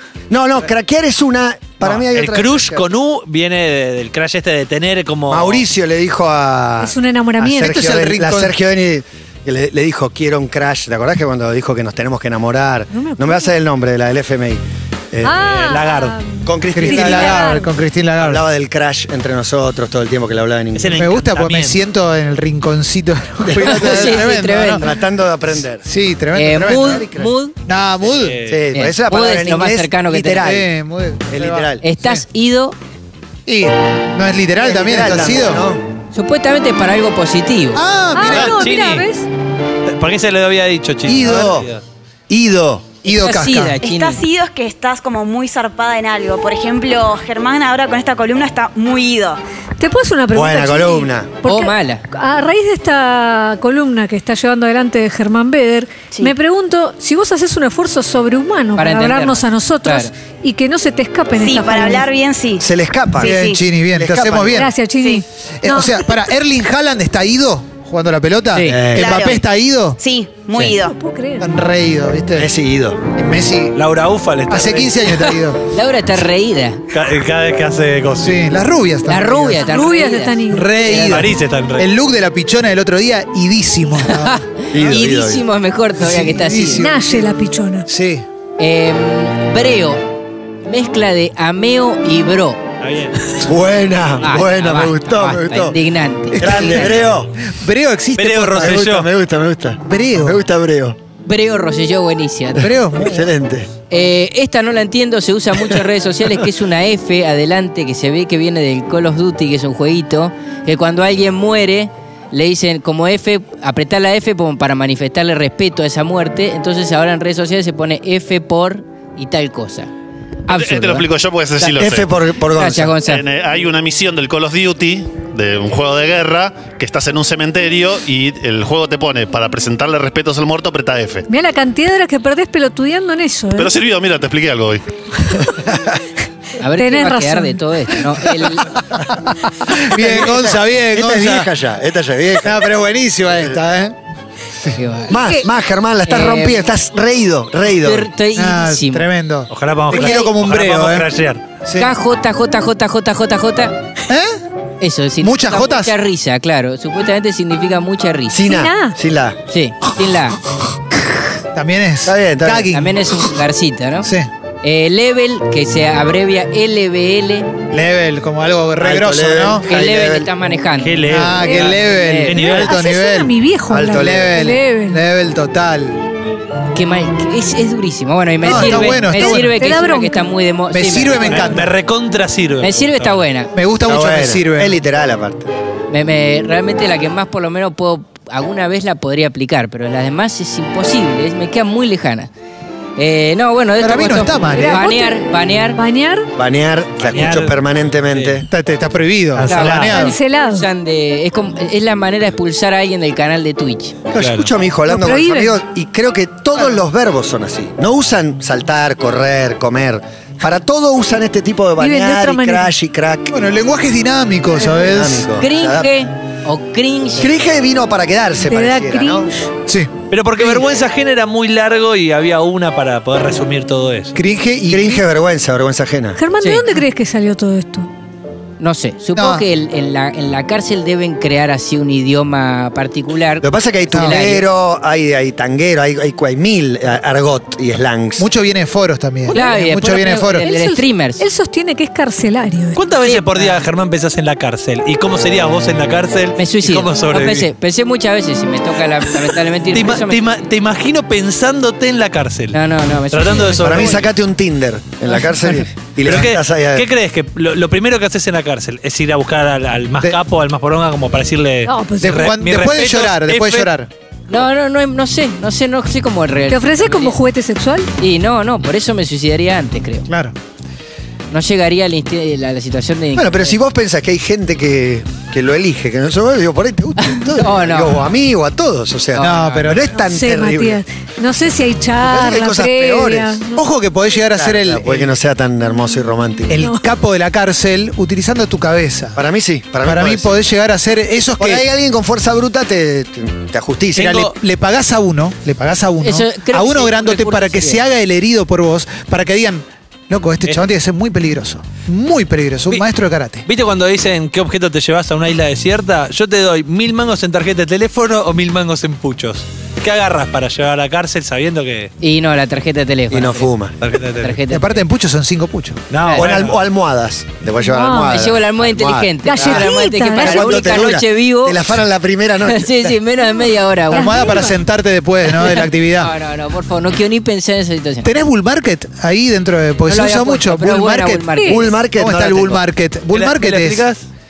No, no, craquear es una. Para No, mí hay el otra. crush crashear. con U viene de- del crash este de tener como. Mauricio le dijo a. Es un enamoramiento. a Sergio Esto es el Deni- la rincón. Sergio Deni que le, le dijo, quiero un crash. ¿Te acordás que cuando dijo que nos tenemos que enamorar? No me acuerdo. No me vas a dar el nombre de la del FMI. Eh, Ah. Lagarde. Con Cristina Cristina Cristina Lagarde, Lagarde. Con Cristina Lagarde. hablaba del crash entre nosotros todo el tiempo que le hablaba en Es el inglés. Me gusta porque me encantamiento. siento en el rinconcito. de los juguetes. Sí, sí, Tremendo, tremendo. ¿no? Tratando de aprender. Sí, Sí, tremendo. Eh, tremendo. mood, mood, Nah, mood. Eh, esa bien. es la Vos palabra es en lo más inglés. cercano que literal. Eh, mood. Es literal. estás ido Y no es literal Es también, literal estás también, ido. ¿no? supuestamente para algo positivo. Ah, mira. Ah, Mirá, no, Chini. mira, ¿ves? ¿Por qué se lo había dicho, chicos? Ido. Ido. Ido Estás Casca. ida, Chini. Estás ido es que estás como muy zarpada en algo. Por ejemplo, Germán ahora con esta columna está muy ido. Te puedo hacer una pregunta. Buena Chini? columna. Porque O mala. A raíz de esta columna que está llevando adelante Germán Beder, Sí. me pregunto si vos haces un esfuerzo sobrehumano Para para, entendernos. hablarnos a nosotros Claro. y que no se te escapen Sí, estas para palabras. hablar bien sí. Se le escapa. Sí, Bien, sí. Chini, bien. Le Te escapan. hacemos bien. Gracias, Chini. Sí. Eh, No. O sea, para Erling Haaland está ido jugando la pelota. Sí. Eh, Claro. Mbappé está ido. Sí, muy Sí. no ido. puedo creer. Han reído, ¿viste? Es ido. Messi. Laura Ufa le está. Hace 15 años está ido. Laura está reída. Ca- Cada vez que hace cosas. Sí, las rubias La están. rubia está Las rubias reída. están idas. Reído. París está en El look de la pichona del otro día, idísimo. estaba. Ido, ido, Idísimo es mejor todavía que está así. Sí. Naye la pichona. sí. Eh, breo. Mezcla de ameo y bro. Está bien. Buena, Basta, buena, basta, me gustó, basta, me gustó. Indignante. Grande, Breo. Breo existe. Breo por- Rosselló. Me gusta, yo. me gusta, me gusta. Breo. Me gusta Breo. Breo Rosselló, buenísima. Breo. Excelente. Eh, esta no la entiendo, se usa mucho en redes sociales, que es una F adelante, que se ve que viene del Call of Duty, que es un jueguito, que cuando alguien muere, le dicen como F, apretar la F como para manifestarle respeto a esa muerte, entonces ahora en redes sociales se pone F por y tal cosa. Este Absurdo. ¿eh? te lo explico yo porque ese sí lo F sé. por, por Gracias, Gonza. Gonzalo. En, eh, hay una misión del Call of Duty, de un juego de guerra, que estás en un cementerio y el juego te pone, para presentarle respetos al muerto, Apreta F. Mira la cantidad de horas que perdés pelotudeando en eso. ¿eh? Pero sirvió, mira, te expliqué algo hoy. A ver Tenés qué va a quedar razón. de todo esto. ¿no? El- Bien, Gonza, bien, Esta Gonza. es vieja ya, esta ya es vieja. No, pero buenísima esta, ¿eh? qué va. Más, ¿Qué? más, Germán, la estás Eh, rompiendo, estás reído, reído. Estoy- estoy Ah, idísimo. tremendo. Ojalá vamos Te quiero como un breo, Vamos eh. Sí. KJJJJJ. ¿Eh? Eso, significa ¿Muchas jotas? Mucha risa, claro. Supuestamente significa mucha risa. Sin Sin A, A. sin la. Sí, sin la A. También es. Está bien, está bien. gagging. También es un garcita, ¿no? Sí. Eh, level, que se abrevia LBL. Level, como algo re Alto grosso, level. ¿no? ¿Qué High level, level. estás manejando? Qué leve. Ah, qué Level. level. Qué nivel, nivel. alto Hace suena a mi nivel. viejo. Alto hablar. Level. Level. Level total. Qué mal. que- Es, es durísimo. Bueno, y me No, está sirve. bueno, me está bueno. sirve Te que, da es una bronca. que está muy de moda. Me sirve, me encanta. Me recontra sirve. Me sirve, está buena. Me gusta Está mucho, me buena. sirve. Es literal, aparte. Me- me- realmente la que más, por lo menos, puedo alguna vez la podría aplicar, pero las demás es imposible, es- me queda muy lejana. Eh, no, bueno, de Para esto mí no cuento- está mal, ¿eh? Banear, banear. Bañar, Banear, la Banear. escucho permanentemente. Está, está- está prohibido. Está está baneado. cancelado. expulsan de- es, como- es la manera de expulsar a alguien del canal de Twitch. No, yo Claro. escucho a mi hijo hablando Lo con sus prohíben. amigos y creo que todos los verbos son así. No usan saltar, correr, comer. Para todo usan este tipo de Viven de bañar otra y manera. crash y crack. Bueno, el lenguaje es dinámico, ¿sabes? Dinámico. Cringe o cringe. Cringe vino para quedarse, Te da pareciera, ¿no? cringe. Sí. Pero porque vergüenza ajena era muy largo y había una para poder resumir todo eso. Cringe y. Cringe, vergüenza, vergüenza ajena. Germán, ¿de Sí. dónde crees que salió todo esto? No sé, supongo No. que el- en, la, en la cárcel deben crear así un idioma particular. Lo que pasa es que hay tubero, hay, hay tanguero, hay, hay, hay mil eh, argot y slangs. Mucho viene de foros también. Claro, y Mucho después viene de me- foros. El de Él sos- streamers. Él sostiene que es carcelario. ¿Cuántas veces por día, Germán, pensás en la cárcel? ¿Y cómo serías vos en la cárcel? Me ¿Y suicido. cómo No sobrevivís? pensé, pensé muchas veces y me toca la- lamentablemente ir Te, ima- preso, me- te ima- te imagino pensándote en la cárcel. No, no, no. me Tratando de suicido. Para mí, sobrevivir. sacate un Tinder en la cárcel y le ¿Pero qué, estás ahí a- qué crees? ¿Que lo, lo primero que haces en la cárcel es ir a buscar al, al más De- capo, al más poronga, como para decirle... No, pues De- Re- cuan- mi después de respeto, llorar, después de F. llorar. No, no, no, no sé, no sé, no sé cómo es real. ¿Te ofreces como juguete sexual? Y no, no, por eso me suicidaría antes, creo. Claro. No llegaría a la, insti- eh, la- la situación de. Bueno, pero si vos pensás que hay gente que, que lo elige, que no se digo, por ahí te gusta. todo. No, no. Digo, o a mí o a todos, o sea. No, pero- no es tan no sé, terrible. Matías. No sé si hay parece que hay charla, cosas previa. peores. no- Ojo que podés llegar a ser el, Eh, Claro, puede que no sea tan hermoso y romántico. el capo de la cárcel utilizando tu cabeza. para mí sí, para mí, Para mí puede ser. podés llegar a ser esos Por ahí que alguien con fuerza bruta te, te, te ajusticia. mira, le, le pagás a uno, le pagás a uno, Eso, creo a que sí, uno un grandote recurso para que sería. se haga el herido por vos, para que digan, loco, este Eh. chabón tiene que ser muy peligroso, muy peligroso, un Vi- maestro de karate. ¿Viste cuando dicen qué objeto te llevas a una isla desierta? Yo te doy mil mangos en tarjeta de teléfono o mil mangos en puchos. ¿Qué agarras para llevar a la cárcel sabiendo que Y no, la tarjeta de teléfono. Y no fuma. tarjeta de teléfono? Tarjeta Y de aparte en pucho son cinco puchos. No, O, en al- bueno. o almohadas. Te voy a llevar No, me almohadas. Me llevo la almohada inteligente. Galletita, Claro, la almohada inteligente galletita. para la ¿Cuánto te única dura? noche vivo. Te la faran la primera noche. sí, sí, menos de media hora. güey. Almohada para sentarte después, ¿no? De la No, actividad. no, no, por favor, no quiero ni pensar en esa situación. ¿Tenés bull market ahí dentro de.? Porque No se lo usa había puesto, mucho. pero Bull buena market. bull market. Bull market, ¿Cómo no está la el bull tengo. market? Bull ¿Me la- market me la es. explicás?